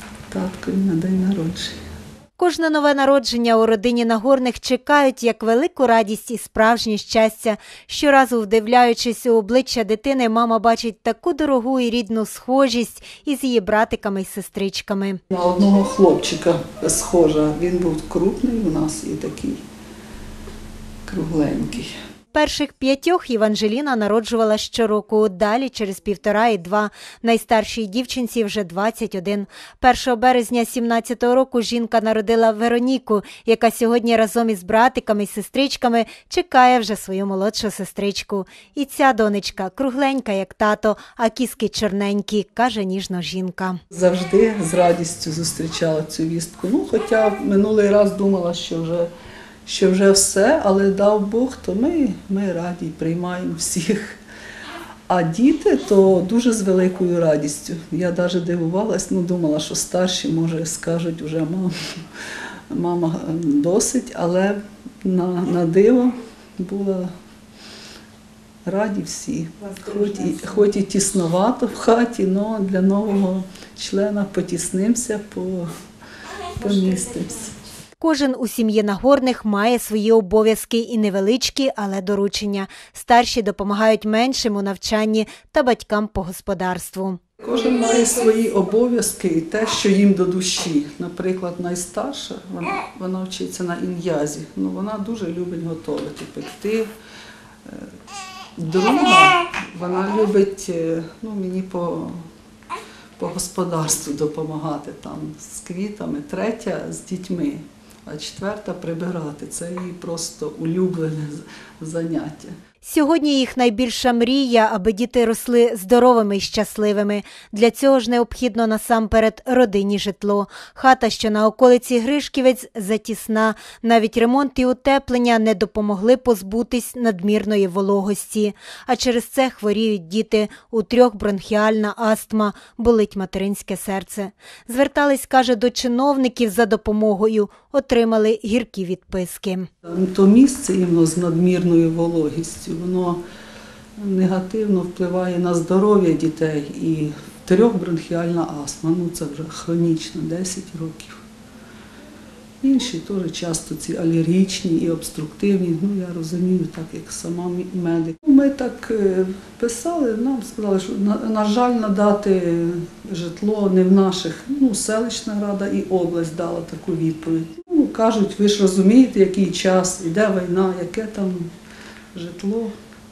таткові на день народження. Кожне нове народження у родині Нагорних чекають як велику радість і справжнє щастя. Щоразу, вдивляючись у обличчя дитини, мама бачить таку дорогу і рідну схожість із її братиками й сестричками. На одного хлопчика схожа. Він був крупний у нас і такий кругленький. Перших п'ятьох Єванжеліна народжувала щороку, далі через півтора і два. Найстаршій дівчинці вже 21. 1 березня 17-го року жінка народила Вероніку, яка сьогодні разом із братиками і сестричками чекає вже свою молодшу сестричку. І ця донечка кругленька, як тато, а кіски чорненькі, каже ніжно жінка. Завжди з радістю зустрічала цю вістку. Ну, хоча минулий раз думала, що вже, що вже все, але дав Бог, то ми, ми раді приймаємо всіх. А діти то дуже з великою радістю. Я навіть дивувалась, ну думала, що старші, може, скажуть вже мама, мама досить, але на, на диво була раді всі. Хоч і, хоч і тісновато в хаті, але для нового члена потіснимося, по, помістимося. Кожен у сім'ї Нагорних має свої обов'язки і невеличкі, але доручення. Старші допомагають меншим у навчанні та батькам по господарству. Кожен має свої обов'язки і те, що їм до душі. Наприклад, найстарша, вона, вона вчиться на ін'язі. Ну, вона дуже любить готувати, пекти. Е, Друга, вона любить е, ну, мені по, по господарству допомагати там, з квітами. Третя з дітьми, а четверта прибирати. Це її просто улюблене заняття. Сьогодні їх найбільша мрія, аби діти росли здоровими і щасливими. Для цього ж необхідно насамперед родинні житло. Хата, що на околиці Гришківець, затісна. Навіть ремонт і утеплення не допомогли позбутись надмірної вологості. А через це хворіють діти. У трьох бронхіальна астма, болить материнське серце. Звертались, каже, до чиновників за допомогою, отримали гіркі відписки. То місце іменно з надмірною вологістю, воно негативно впливає на здоров'я дітей і трьох бронхіальна астма, ну це вже хронічно, 10 років. Інші теж часто ці алергічні і обструктивні, ну я розумію, так як сама медик. Ми так е, писали, нам сказали, що на, на жаль, надати житло не в наших, ну селищна рада і область дала таку відповідь. Ну кажуть, ви ж розумієте, який час, іде війна, яке там житло.